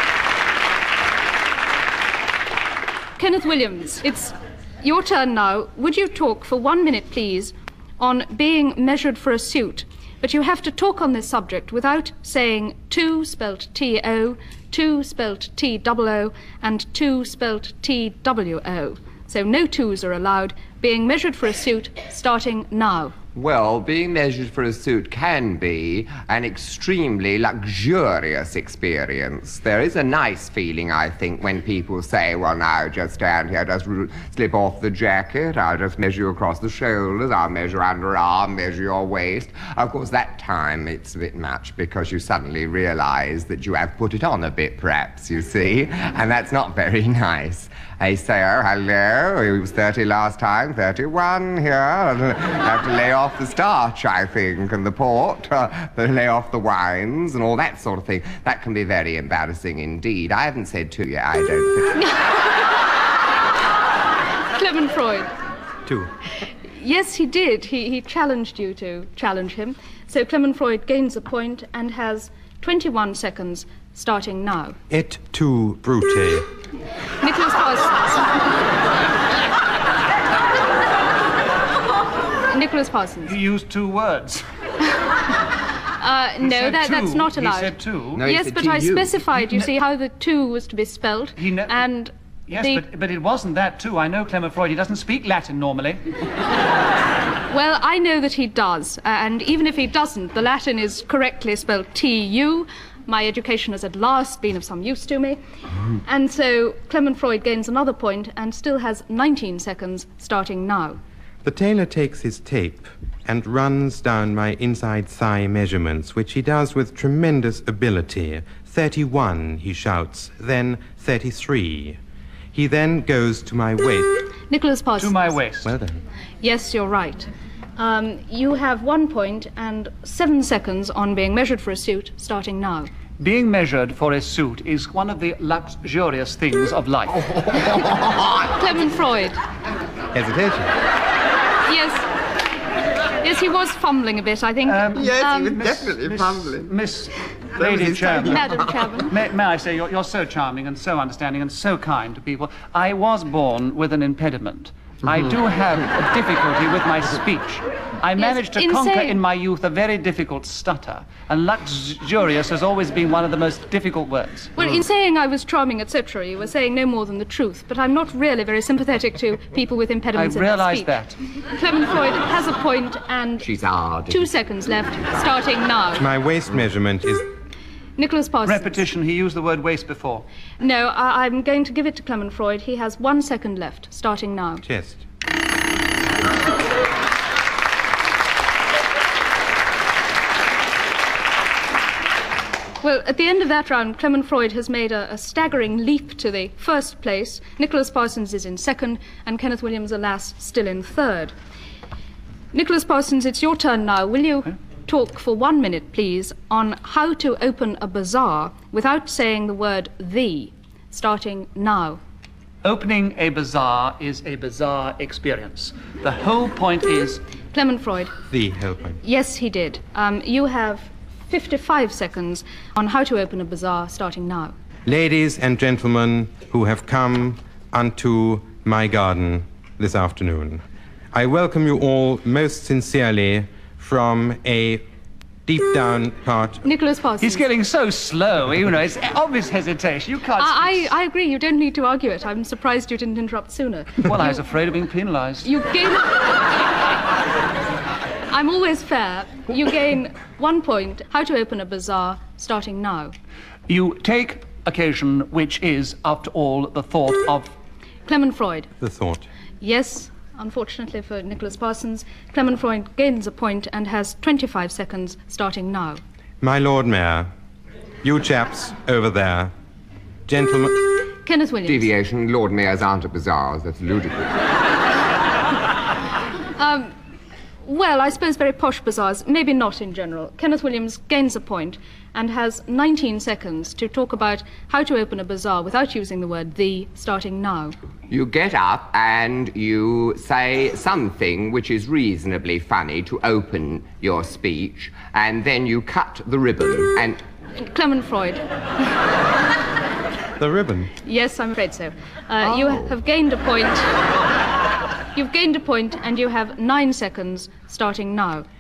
Kenneth Williams, it's your turn now. Would you talk for one minute, please, on being measured for a suit? But you have to talk on this subject without saying two spelt T O, two spelt T double O, and two spelt T W O. So no twos are allowed. Being measured for a suit starting now. Well, being measured for a suit can be an extremely luxurious experience. There is a nice feeling, I think, when people say, well, now just stand here, just slip off the jacket, I'll just measure you across the shoulders, I'll measure underarm, measure your waist. Of course, that time it's a bit much because you suddenly realize that you have put it on a bit, perhaps, you see, and that's not very nice. They say, oh, hello, he was 30 last time, 31 here. Have to lay off the starch, I think, and the port, uh, lay off the wines and all that sort of thing. That can be very embarrassing indeed. I haven't said two you, I don't think. Clement Freud. Two. Yes, he did. He, he challenged you to challenge him. So Clement Freud gains a point and has 21 seconds starting now. Et tu, Brute. Nicholas Parsons. Nicholas Parsons. You used two words. Uh, He no, said that, that's two. not He allowed. said two. No, he yes, said but I specified, you see, how the two was to be spelt. He ne- and Yes, the, but, but it wasn't that too. I know Clement Freud. He doesn't speak Latin normally. Well, I know that he does, uh, and even if he doesn't, the Latin is correctly spelled T-U. My education has at last been of some use to me. And so Clement Freud gains another point and still has 19 seconds starting now. The tailor takes his tape and runs down my inside thigh measurements, which he does with tremendous ability. 31, he shouts, then 33. He then goes to my mm. waist. Nicholas Parsons. To my waist. Well done. Yes, you're right. Um, you have one point and seven seconds on being measured for a suit starting now. Being measured for a suit is one of the luxurious things of life. Clement Freud. Hesitation. Yes. Yes, he was fumbling a bit, I think. Yes, Um, he was definitely fumbling. Miss Lady Chairman. Madam Chairman. May, may I say, you're, you're so charming and so understanding and so kind to people. I was born with an impediment. I mm-hmm. do have a difficulty with my speech. I managed to conquer in my youth a very difficult stutter, and luxurious has always been one of the most difficult words. Well, mm. in saying I was charming, etc., you were saying no more than the truth, but I'm not really very sympathetic to people with I impediments in their realise speech. that. Clement Freud has a point and She's hard. two seconds left, starting now. My waist measurement is Nicholas Parsons. Repetition, he used the word waste before. No, I- I'm going to give it to Clement Freud. He has one second left, starting now. chest. Well, at the end of that round, Clement Freud has made a, a staggering leap to the first place. Nicholas Parsons is in second, and Kenneth Williams, alas, still in third. Nicholas Parsons, it's your turn now. Will you talk for one minute, please, on how to open a bazaar without saying the word the, starting now? Opening a bazaar is a bizarre experience. The whole point is Clement Freud. The whole point. Yes, he did. Um, you have 55 seconds on how to open a bazaar, starting now. Ladies and gentlemen who have come unto my garden this afternoon, I welcome you all most sincerely from a deep down part. Nicholas Parsons. he's getting so slow, you know, it's obvious hesitation. You can't. I, I I agree. You don't need to argue it. I'm surprised you didn't interrupt sooner. Well, I was afraid of being penalised. You gain. I'm always fair. You gain one point. How to open a bazaar, starting now. You take occasion, which is, after all, the thought of. Clement Freud. The thought. Yes. Unfortunately for Nicholas Parsons, Clement Freud gains a point and has 25 seconds, starting now. My Lord Mayor, you chaps over there, gentlemen. Kenneth Williams. Deviation, Lord Mayors aren't at bazaars. That's ludicrous. Um, well, I suppose very posh bazaars, maybe not in general. Kenneth Williams gains a point and has 19 seconds to talk about how to open a bazaar without using the word the, starting now. You get up and you say something which is reasonably funny to open your speech, and then you cut the ribbon and. Clement Freud. The ribbon. Yes, I'm afraid so. Uh, You have gained a point. You've gained a point and you have nine seconds, starting now.